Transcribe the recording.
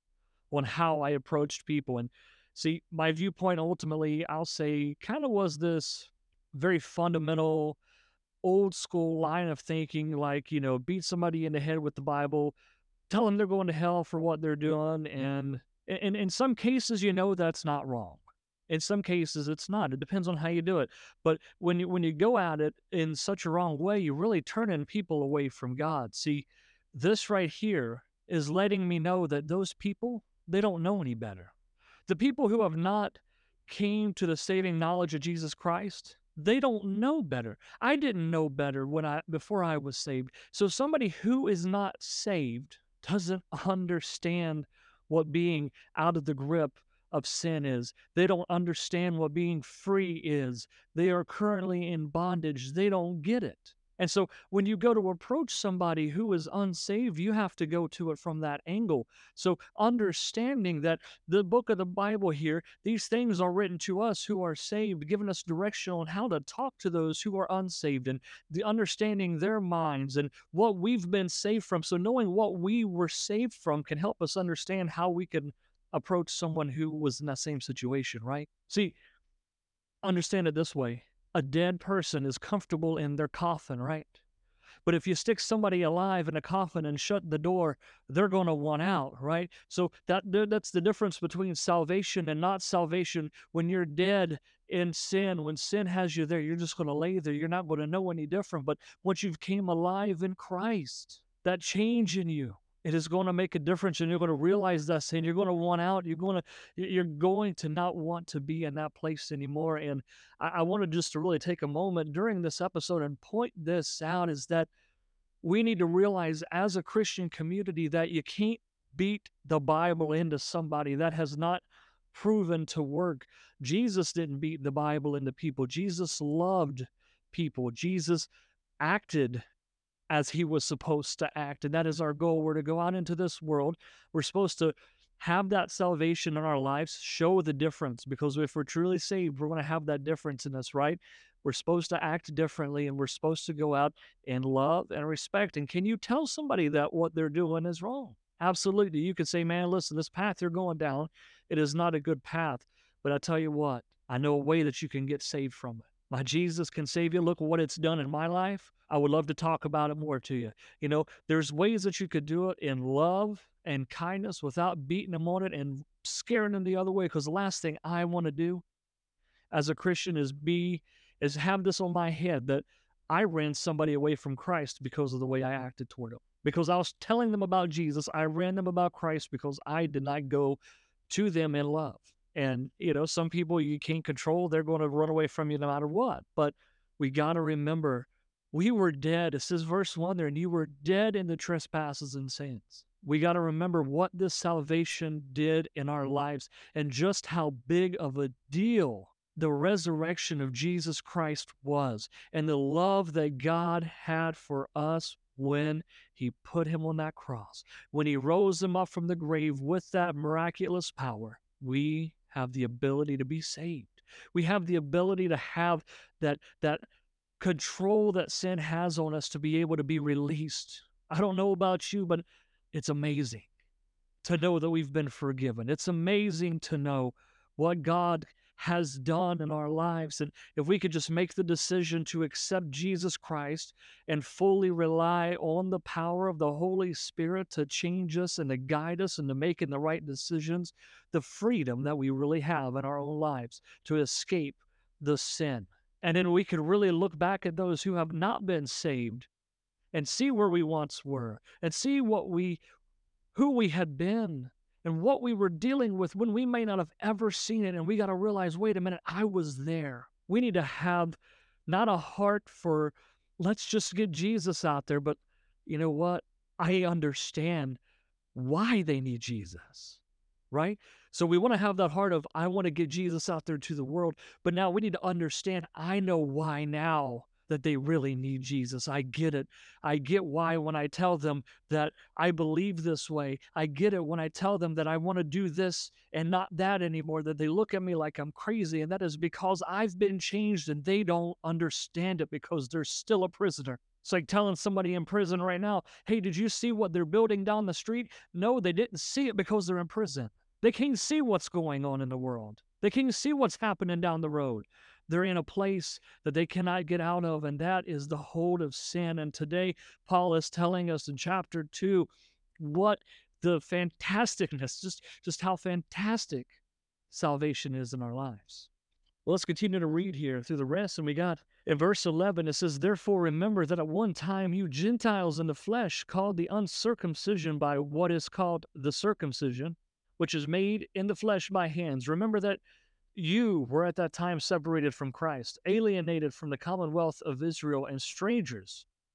on how I approached people. And see, my viewpoint ultimately, I'll say, kind of was this very fundamental, old school line of thinking like, you know, beat somebody in the head with the Bible, tell them they're going to hell for what they're doing. Mm-hmm. And, and in some cases, you know, that's not wrong. In some cases, it's not. It depends on how you do it. But when you when you go at it in such a wrong way, you're really turning people away from God. See, this right here is letting me know that those people they don't know any better. The people who have not came to the saving knowledge of Jesus Christ, They don't know better. I didn't know better when I before I was saved. So somebody who is not saved doesn't understand what being out of the grip of sin is. They don't understand what being free is. They are currently in bondage. They don't get it. And so when you go to approach somebody who is unsaved, you have to go to it from that angle. So understanding that the book of the Bible here, these things are written to us who are saved, giving us direction on how to talk to those who are unsaved and the understanding their minds and what we've been saved from. So knowing what we were saved from can help us understand how we can approach someone who was in that same situation, right? See, understand it this way a dead person is comfortable in their coffin, right? But if you stick somebody alive in a coffin and shut the door, they're going to want out, right? So that that's the difference between salvation and not salvation. When you're dead in sin, when sin has you there, you're just going to lay there. You're not going to know any different. But once you've came alive in Christ, that change in you, it is going to make a difference and you're going to realize that and you're going to want out you're going to you're going to not want to be in that place anymore and i, I wanted just to really take a moment during this episode and point this out is that we need to realize as a christian community that you can't beat the bible into somebody that has not proven to work. Jesus didn't beat the bible into people. Jesus loved people. Jesus acted as he was supposed to act. And that is our goal. We're to go out into this world. We're supposed to have that salvation in our lives, show the difference, because if we're truly saved, we're going to have that difference in us, right? We're supposed to act differently and we're supposed to go out and love and respect. And can you tell somebody that what they're doing is wrong? Absolutely. You could say, man, listen, this path you're going down, it is not a good path. But I tell you what, I know a way that you can get saved from it. My Jesus can save you. Look what it's done in my life. I would love to talk about it more to you. You know, there's ways that you could do it in love and kindness without beating them on it and scaring them the other way. Because the last thing I want to do as a Christian is be is have this on my head that I ran somebody away from Christ because of the way I acted toward them. Because I was telling them about Jesus, I ran them about Christ because I did not go to them in love. And, you know, some people you can't control, they're going to run away from you no matter what. But we got to remember we were dead. It says, verse 1 there, and you were dead in the trespasses and sins. We got to remember what this salvation did in our lives and just how big of a deal the resurrection of Jesus Christ was and the love that God had for us when he put him on that cross, when he rose him up from the grave with that miraculous power. We have the ability to be saved. We have the ability to have that that control that sin has on us to be able to be released. I don't know about you, but it's amazing to know that we've been forgiven. It's amazing to know what God has done in our lives. And if we could just make the decision to accept Jesus Christ and fully rely on the power of the Holy Spirit to change us and to guide us into making the right decisions, the freedom that we really have in our own lives to escape the sin. And then we could really look back at those who have not been saved and see where we once were and see what we who we had been and what we were dealing with when we may not have ever seen it. And we got to realize wait a minute, I was there. We need to have not a heart for let's just get Jesus out there, but you know what? I understand why they need Jesus, right? So we want to have that heart of, I want to get Jesus out there to the world, but now we need to understand, I know why now that they really need Jesus. I get it. I get why when I tell them that I believe this way. I get it when I tell them that I want to do this and not that anymore, that they look at me like I'm crazy. And that is because I've been changed and they don't understand it because they're still a prisoner. It's like telling somebody in prison right now, hey, did you see what they're building down the street? No, they didn't see it because they're in prison. They can't see what's going on in the world. They can't see what's happening down the road. They're in a place that they cannot get out of, and that is the hold of sin. And today, Paul is telling us in chapter 2 what the fantasticness, just, just how fantastic salvation is in our lives. Well, let's continue to read here through the rest. And we got in verse 11, it says, Therefore remember that at one time you Gentiles in the flesh called the uncircumcision by what is called the circumcision, which is made in the flesh by hands. Remember that you were at that time separated from Christ, alienated from the commonwealth of Israel, and strangers